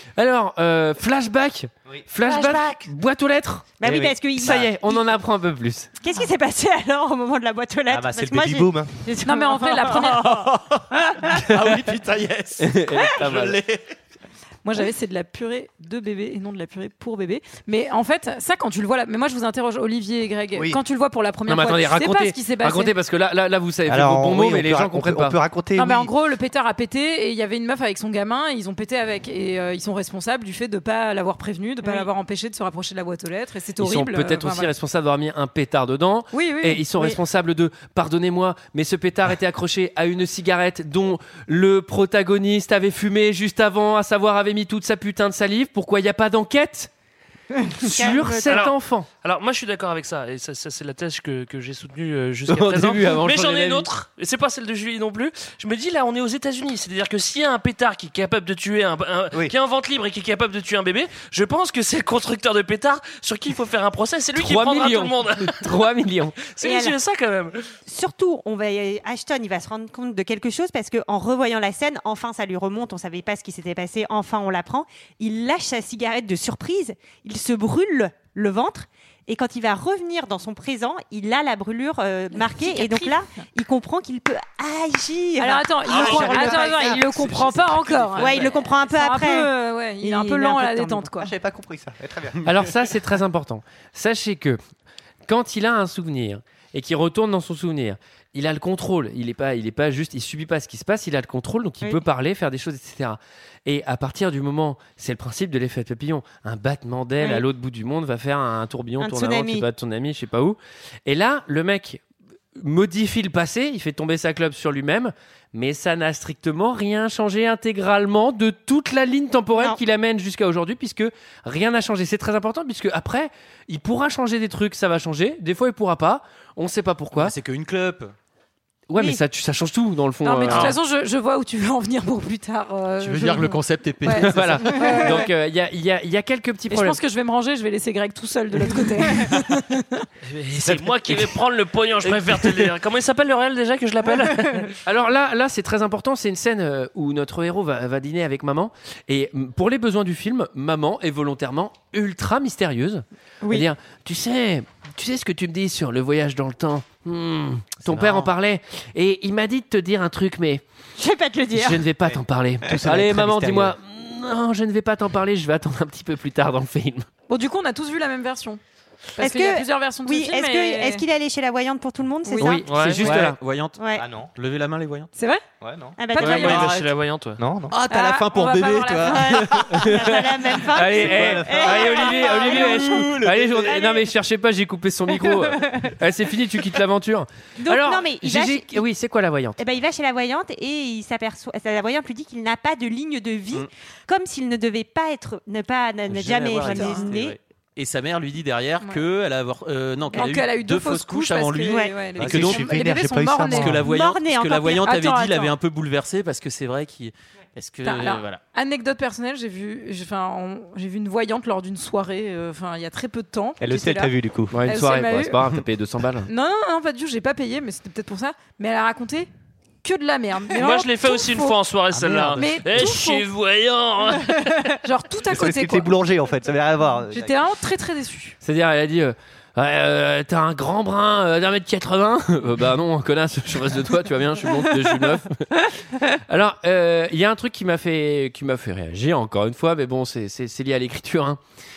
Alors, euh, flashback. flashback. Boîte aux lettres. Bah oui, Eh oui. parce que Ça y est, on en apprend un peu plus. Qu'est-ce qui s'est passé alors au moment de la boîte aux lettres Ah bah, c'est Parce le que baby boom. moi, hein. j'ai- Non, mais en fait, la première. Ah oui, putain, yes. Je l'ai. Moi, j'avais, c'est de la purée de bébé et non de la purée pour bébé. Mais en fait, ça, quand tu le vois là. Mais moi, je vous interroge, Olivier et Greg. Oui. Quand tu le vois pour la première Non mais fois, attendez, tu sais pas racontez, ce qui s'est passé. racontez parce que là, là, là vous savez faire vos bons oui, mots, on mais les peut gens rac- comprennent on peut- pas. On peut raconter. Non, mais oui. en gros, le pétard a pété et il y avait une meuf avec son gamin et ils ont pété avec. Et euh, ils sont responsables du fait de pas l'avoir prévenu, de pas Oui. l'avoir empêché de se rapprocher de la boîte aux lettres. Et c'est Ils sont horrible. hein, euh, peut-être Enfin, aussi voilà. responsables d'avoir mis un pétard dedans. Oui, oui. Et ils sont oui. responsables de, pardonnez-moi, mais ce pétard était accroché à une cigarette dont le protagoniste avait fumé juste avant, à savoir avait mis toute sa putain de salive. Pourquoi il n'y a pas d'enquête sur Calme-toi. cet Euh, Alors, enfant Alors moi je suis d'accord avec ça et ça, ça, c'est la thèse que, que j'ai soutenue euh, jusqu'à Au présent. début, avant de mais j'en changer ai une d'avis. autre et c'est pas celle de Julie non plus. Je me dis là on est aux États-Unis, c'est-à-dire que s'il y a un pétard qui est capable de tuer un, un- Oui. qui a un ventre libre et qui est capable de tuer un bébé, je pense que c'est le constructeur de pétard sur qui il faut faire un procès. C'est lui qui 3 prendra millions. tout le monde. 3 millions. C'est Et les alors USA quand même. Surtout, on va, Ashton, il va se rendre compte de quelque chose parce que en revoyant la scène, enfin ça lui remonte. On savait pas ce qui s'était passé. Enfin, on l'apprend. Il lâche sa cigarette de surprise. Il se brûle le ventre. Et quand il va revenir dans son présent, il a la brûlure euh, marquée. Et donc là, il comprend qu'il peut agir. Alors attends, il, le, Ah, comprend- j'ai attends, pas attends, ça. il le comprend pas encore. ouais, il le comprend un peu C'est un après. peu, euh, ouais, il est un Il peu est lent à un peu la tendu. détente, quoi. Ah, J'avais pas compris ça. Eh, Très bien. Alors ça, c'est très important. Sachez que quand il a un souvenir et qui retourne dans son souvenir. Il a le contrôle. Il est pas, il est pas juste. Il subit pas ce qui se passe. Il a le contrôle, donc il Oui. peut parler, faire des choses, etc. Et à partir du moment, c'est le principe de l'effet papillon. Un battement d'aile Oui. à l'autre bout du monde va faire un tourbillon, Un tourne avant, tsunami. tu bats ton ami, je sais pas où. Et là, le mec modifie le passé, il fait tomber sa club sur lui-même, mais ça n'a strictement rien changé intégralement de toute la ligne temporelle qui l'amène jusqu'à aujourd'hui, puisque rien n'a changé. C'est très important, puisque après, il pourra changer des trucs, ça va changer. Des fois, il pourra pas. On sait pas pourquoi. C'est qu'une club. Ouais, Oui. mais ça, tu- ça change tout dans le fond. Non, mais de euh. toute façon, je, je vois où tu veux en venir pour plus tard. euh, Tu veux je- dire que le concept est Ouais, c'est ça. voilà. Ouais. Donc euh, il y, a, il y a- il y a quelques petits Mais je problèmes. pense que je vais me ranger, je vais laisser Greg tout seul de l'autre côté. C'est moi qui vais prendre le pognon, je préfère te le dire. Comment il s'appelle le réel déjà que je l'appelle Alors là, là c'est très important. C'est une scène euh, où notre héros va, va dîner avec maman. Et mm, pour les besoins du film, maman est volontairement ultra mystérieuse. Oui. dire tu sais, tu sais ce que tu me dis sur le voyage dans le temps. Hmm, ton père en parlait et il m'a dit de te dire un truc, mais je vais pas te le dire. Je ne vais pas t'en parler. Ouais, ça va Allez, être très maman, mystérieux. dis-moi. Non, je ne vais pas t'en parler. Je vais attendre un petit peu plus tard dans le film. bon, du coup, on a tous vu la même version. Parce Est-ce qu'il y a que- plusieurs versions de oui, ce film. Est-ce que- et- est-ce qu'il est allé chez la voyante pour tout le monde, c'est ça Oui, c'est juste là. Voyante. Ouais. Ah non. Levez la main les voyantes. C'est vrai Ouais, non. Ah bah, Pas de t'as- voyante. il va chez la voyante, ouais. Non, non. Ah, t'as la fin pour bébé, toi. Allez, eh, la fin. allez, Olivier, Olivier, Allez, eh, Lou, le allez, journée- non mais cherchez pas, j'ai coupé son micro. Eh, c'est fini, tu quittes l'aventure. Donc, non, mais il va Gigi- oui, c'est quoi la voyante Eh ben, il va chez la voyante et il s'aperçoit. euh, La voyante lui dit qu'il n'a pas de ligne de vie, comme s'il ne devait pas être, ne pas, ne, ne jamais, jamais né. Et sa mère lui dit derrière Ouais. que qu'elle a, avoir- euh, non, qu'elle Non, qu'elle a eu deux fausses couches avant parce que- lui. ouais, ouais, les et que bébés donc, sont- les bébés sont morts-nés. Parce que la voyante, Morts-nés, parce que la encore voyante pire. avait Attends, dit, l'avait attends. un peu bouleversé parce que c'est vrai qu'il. Est-ce que. Putain, alors, voilà. Anecdote personnelle, j'ai vu, j'ai, enfin, on- j'ai vu une voyante lors d'une soirée, euh, enfin, il y a très peu de temps. Elle qui aussi, était elle t'a là. vu du coup. Elle bah aussi, elle m'a eu. t'as payé 200 balles. Non, non, non, pas du tout, j'ai pas payé, mais c'était peut-être pour ça. Mais elle a raconté que de la merde. Mais Moi, vraiment je l'ai fait tout aussi une faux. fois en soirée, Ah, celle-là. merde. Mais Eh, je tout suis faux. voyant Genre tout à C'est parce côté, que t'es quoi. boulanger en fait, ça avait rien à voir. J'étais vraiment très très déçu. C'est-à-dire, elle a dit. euh, Ouais, euh, t'as un grand brin euh, d'un mètre 80 Euh, Bah non, connasse, je reste de toi, tu vas bien, je suis bon, je suis neuf. Alors, euh, il y a un truc qui m'a fait, qui m'a fait réagir encore une fois, mais bon, c'est, c'est, c'est lié à l'écriture. hein.